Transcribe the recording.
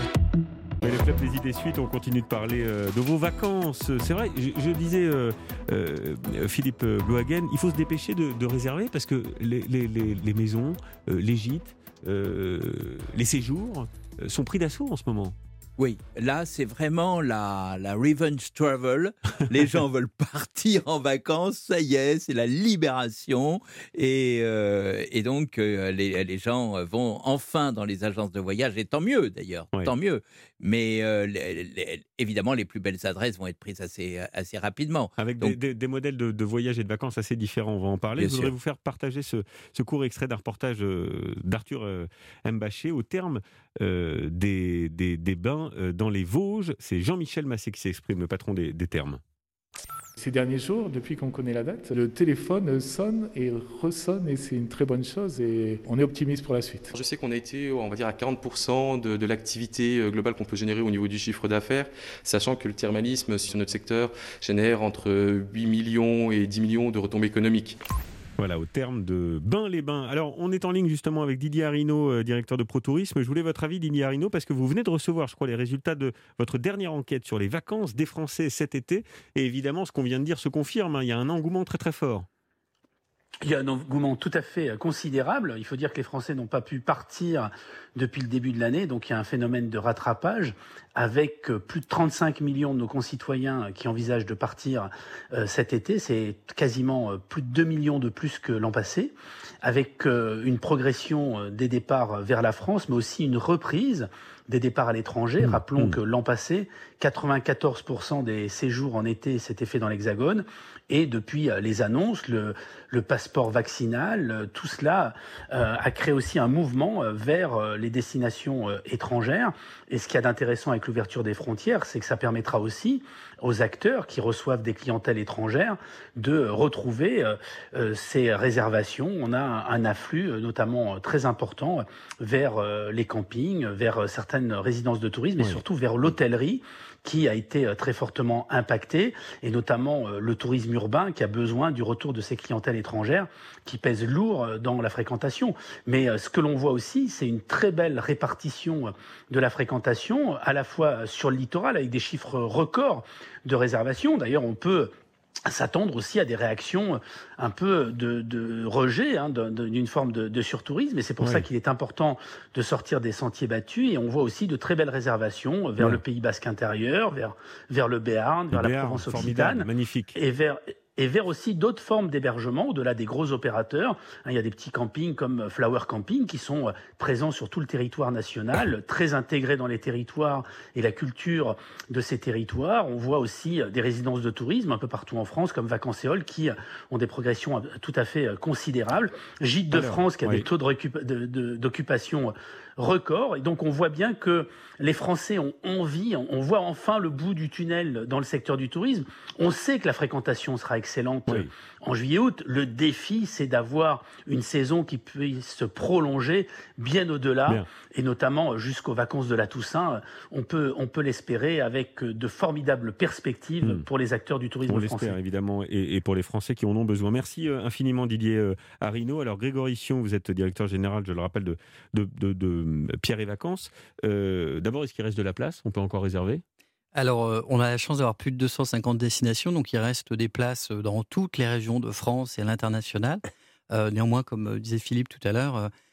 Oui, le Club des idées suite, on continue de parler euh, de vos vacances. C'est vrai, je, je disais, euh, euh, Philippe Blohagen, il faut se dépêcher de, de réserver parce que les, les- les- les maisons, les gîtes, les séjours sont pris d'assaut en ce moment. Oui, là, c'est vraiment la, la revenge travel. Les gens veulent partir en vacances, ça y est, c'est la libération. Et, euh, et donc, euh, les, les gens vont enfin dans les agences de voyage, et tant mieux d'ailleurs, Oui. tant mieux. Mais euh, les- les- évidemment, les plus belles adresses vont être prises assez, assez rapidement. Avec Donc- des, des- des modèles de, de voyage et de vacances assez différents, on va en parler. Je voudrais sûr. vous faire partager ce, ce court extrait d'un reportage euh, d'Arthur euh, Mbaché au terme euh, des, des- des bains dans les Vosges. C'est Jean-Michel Massé qui s'exprime, le patron des, des termes. Ces derniers jours, depuis qu'on connaît la date, le téléphone sonne et ressonne et c'est une très bonne chose et on est optimiste pour la suite. Je sais qu'on a été, on va dire, à 40% de, de l'activité euh, globale qu'on peut générer au niveau du chiffre d'affaires, sachant que le thermalisme sur notre secteur génère entre 8 millions et 10 millions de retombées économiques. Voilà, au terme de Bain-les-Bains. Alors, on est en ligne justement avec Didier Arino, euh, directeur de ProTourisme. Je voulais votre avis, Didier Arino, parce que vous venez de recevoir, je crois, les résultats de votre dernière enquête sur les vacances des Français cet été. Et évidemment, ce qu'on vient de dire se confirme. hein. Il y a un engouement très très fort. Il y a un engouement tout à fait euh, considérable. Il faut dire que les Français n'ont pas pu partir depuis le début de l'année, donc il y a un phénomène de rattrapage avec euh, plus de 35 millions de nos concitoyens qui envisagent de partir euh, cet été. C'est quasiment plus de 2 millions de plus que l'an passé, avec une progression des départs vers la France, mais aussi une reprise des départs à l'étranger. Mmh, Rappelons mmh. que l'an passé, 94% des séjours en été s'étaient faits dans l'Hexagone. Et depuis euh, les annonces, le, le passeport vaccinal, euh, tout cela euh, a créé aussi un mouvement euh, vers les destinations étrangères. Et ce qu'il y a d'intéressant avec l'ouverture des frontières, c'est que ça permettra aussi aux acteurs qui reçoivent des clientèles étrangères de retrouver euh, ces réservations. On a un, un afflux notamment très important vers les campings, vers euh, certaines résidences de tourisme et Oui. surtout vers l'hôtellerie qui a été euh, très fortement impacté, et notamment euh, le tourisme urbain qui a besoin du retour de ces clientèles étrangères qui pèsent lourd euh, dans la fréquentation. Mais ce que l'on voit aussi, c'est une très belle répartition de la fréquentation, à la fois sur le littoral avec des chiffres records de réservations. D'ailleurs, on peut s'attendre aussi à des réactions un peu de, de rejet hein, d'une forme de, de surtourisme. Et c'est pour ça qu'il est important de sortir des sentiers battus. Et on voit aussi de très belles réservations vers le Pays Basque intérieur, vers, vers le Béarn, vers Le la Béarn, Provence occitane magnifique. et vers et vers aussi d'autres formes d'hébergement au-delà des gros opérateurs. Hein, Il y a des petits campings comme Flower Camping qui sont euh, présents sur tout le territoire national, très intégrés dans les territoires et la culture de ces territoires. On voit aussi euh, des résidences de tourisme un peu partout en France comme Vacances qui euh, ont des progressions euh, tout à fait euh, considérables. Gîtes de Alors, France qui a oui. des taux d'occupation euh, records. Et donc on voit bien que les Français ont envie, on voit enfin le bout du tunnel dans le secteur du tourisme. On sait que la fréquentation sera excellente Oui. euh, en juillet-août. Le défi, c'est d'avoir une saison qui puisse se prolonger bien au-delà, Bien. et notamment euh, jusqu'aux vacances de la Toussaint. On peut, on peut l'espérer avec euh, de formidables perspectives Hmm. pour les acteurs du tourisme On français. l'espère évidemment, et, et pour les Français qui en ont besoin. Merci euh, infiniment Didier euh, Arino. Alors Grégory Sion, vous êtes directeur général, je le rappelle, de, de, de- de Pierre et Vacances. Euh, D'abord, est-ce qu'il reste de la place? On peut encore réserver? Alors, euh, on a la chance d'avoir plus de 250 destinations, donc il reste des places euh, dans toutes les régions de France et à l'international. Euh, néanmoins, comme disait Philippe tout à l'heure, euh,